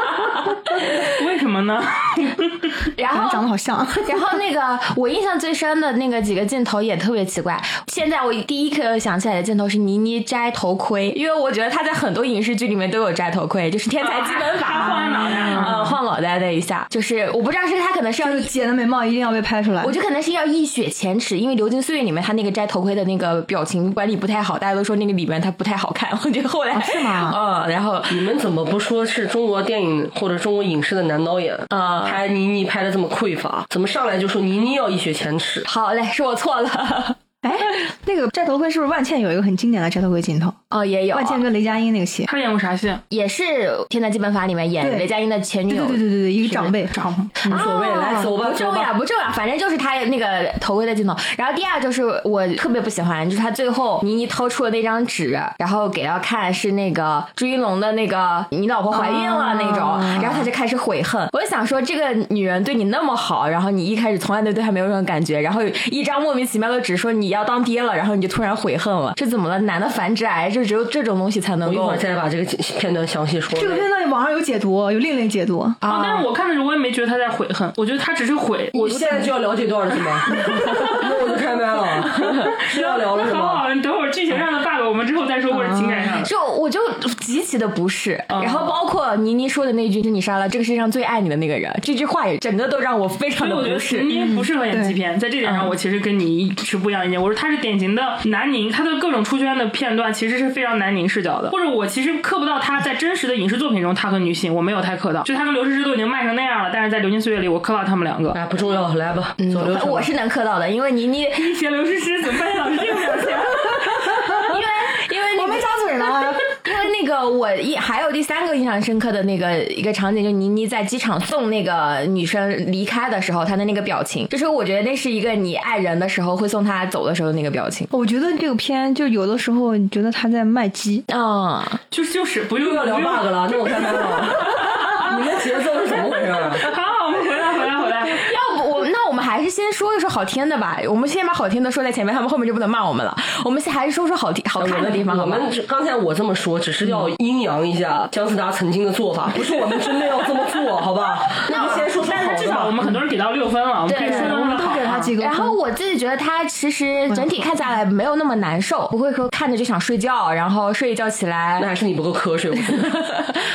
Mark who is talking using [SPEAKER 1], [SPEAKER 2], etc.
[SPEAKER 1] 为什么呢？
[SPEAKER 2] 然
[SPEAKER 3] 俩人长
[SPEAKER 2] 后
[SPEAKER 3] 得好像。
[SPEAKER 2] 然后那个我印象最深的那个几个镜头也特别奇怪。现在我第一个想起来的镜头是倪妮摘头盔，因为我觉得她在很多影视剧里面都有摘头盔，就是天才基本法，
[SPEAKER 1] 啊她换脑袋了
[SPEAKER 2] 呃，换脑袋那一下，就是我不知道是她可能是要
[SPEAKER 3] 就是姐的美貌一定要被拍出来
[SPEAKER 2] 我。觉得可能是要一雪前耻，因为《流金岁月》里面他那个摘头盔的那个表情管理不太好，大家都说那个里面他不太好看。 我觉得后来、
[SPEAKER 3] 哦是吗
[SPEAKER 2] 嗯，然后
[SPEAKER 4] 啊你们怎么不说是中国电影或者中国影视的男导演
[SPEAKER 2] 啊
[SPEAKER 4] 拍倪妮拍的这么匮乏？怎么上来就说倪妮要一雪前耻？
[SPEAKER 2] 好嘞，是我错了。
[SPEAKER 3] 哎，那个摘头盔是不是万茜有一个很经典的摘头盔镜头？
[SPEAKER 2] 哦，也有
[SPEAKER 3] 万茜跟雷佳音那个戏，
[SPEAKER 1] 他演过啥戏？
[SPEAKER 2] 也是《天才基本法》里面演
[SPEAKER 3] 对
[SPEAKER 2] 雷佳音的前女
[SPEAKER 3] 对
[SPEAKER 2] 友。
[SPEAKER 3] 对对对对，一个长辈。啊
[SPEAKER 1] 长
[SPEAKER 2] 无
[SPEAKER 4] 所谓来走吧
[SPEAKER 2] 啊不重
[SPEAKER 4] 走
[SPEAKER 2] 要，
[SPEAKER 4] 吧
[SPEAKER 2] 不重要，反正就是他那个头盔的镜头。然后第二就是我特别不喜欢，就是他最后倪妮掏出了那张纸，然后给他看是那个朱一龙的那个你老婆怀孕了那种，
[SPEAKER 3] 啊
[SPEAKER 2] 然后他就开始悔恨。我就想说，这个女人对你那么好，然后你一开始从来都对她没有任何感觉，然后一张莫名其妙的纸说你要当爹了，然后你就突然悔恨了，这怎么了？男的繁殖癌，就只有这种东西才
[SPEAKER 4] 我
[SPEAKER 2] 能
[SPEAKER 4] 一会
[SPEAKER 2] 够
[SPEAKER 4] 儿。再把这个片段详细说。
[SPEAKER 3] 这个片段网上有解读，有另类解读。
[SPEAKER 1] 哦，但是我看的时候我也没觉得他在悔恨，我觉得他只是悔，
[SPEAKER 4] 我现在就要聊这段了是吗？那我就开麦了，是要聊了是
[SPEAKER 1] 那 好好
[SPEAKER 4] 吗？
[SPEAKER 1] 了，等会儿剧情上的 bug 我们之后再说，或者情感上的。
[SPEAKER 2] 就我就极其的不适，
[SPEAKER 1] 嗯
[SPEAKER 2] 然后包括倪妮说的那句“就你杀了这个世界上最爱你的那个人”，这句话也整个都让我非
[SPEAKER 1] 所
[SPEAKER 2] 常
[SPEAKER 1] 以
[SPEAKER 2] 的
[SPEAKER 1] 我觉
[SPEAKER 2] 不
[SPEAKER 1] 得
[SPEAKER 2] 适。
[SPEAKER 1] 倪妮不适合演基片，在这点上我其实跟你持不一样的意见。我说她是典型的南宁，她的各种出圈的片段其实是非常南宁视角的，或者我其实刻不到她在真实的影视作品中她和女性，我没有太刻到。就她跟刘诗诗都已经卖成那样了，但是在《流金岁月》里我刻到他们两个。
[SPEAKER 4] 哎，不重要，来吧，走流程吧。
[SPEAKER 2] 我是能磕到的，因为倪 妮，因为
[SPEAKER 1] 你写刘诗诗怎么办？老师这个表情。
[SPEAKER 2] 因为
[SPEAKER 3] 我
[SPEAKER 2] 那
[SPEAKER 3] 没
[SPEAKER 2] 个
[SPEAKER 3] 插嘴呢。
[SPEAKER 2] 因为那个我一还有第三个印象深刻的那个一个场景，就倪妮在机场送那个女生离开的时候，她的那个表情，就是我觉得那是一个你爱人的时候会送她走的时候的那个表情。
[SPEAKER 3] 我觉得这个片就有的时候你觉得他在卖鸡，
[SPEAKER 2] 嗯，
[SPEAKER 1] 就是就是不用
[SPEAKER 4] 又要聊
[SPEAKER 1] 不用
[SPEAKER 4] bug 了，那我开麦了。你们节奏是怎么回事啊？
[SPEAKER 1] 好 好，我们回来，回来，回来。
[SPEAKER 2] 要不我那我们还是先说一说好听的吧。我们先把好听的说在前面，他们后面就不能骂我们了。我们先还是说说好听好看的地方，好
[SPEAKER 4] 呃我
[SPEAKER 2] 吗？
[SPEAKER 4] 们这刚才我这么说，只是要阴阳一下姜思达曾经的做法，不是我们真的要这么做，好吧？那我们先说说
[SPEAKER 1] 但
[SPEAKER 4] 好
[SPEAKER 1] 是至
[SPEAKER 4] 的
[SPEAKER 1] 少我
[SPEAKER 4] 吧。
[SPEAKER 1] 们很多人给到六分了，我们可以
[SPEAKER 2] 对
[SPEAKER 1] 说
[SPEAKER 3] 我们
[SPEAKER 1] 到
[SPEAKER 3] 都
[SPEAKER 1] 好
[SPEAKER 3] 给他
[SPEAKER 1] 啊。
[SPEAKER 3] 几个
[SPEAKER 2] 然
[SPEAKER 3] 分
[SPEAKER 2] 后我自己觉得它其实整体看下来没有那么难受，不会说看着就想睡觉，然后睡一觉起
[SPEAKER 4] 那
[SPEAKER 2] 来。
[SPEAKER 4] 还是你不够瞌睡，我觉得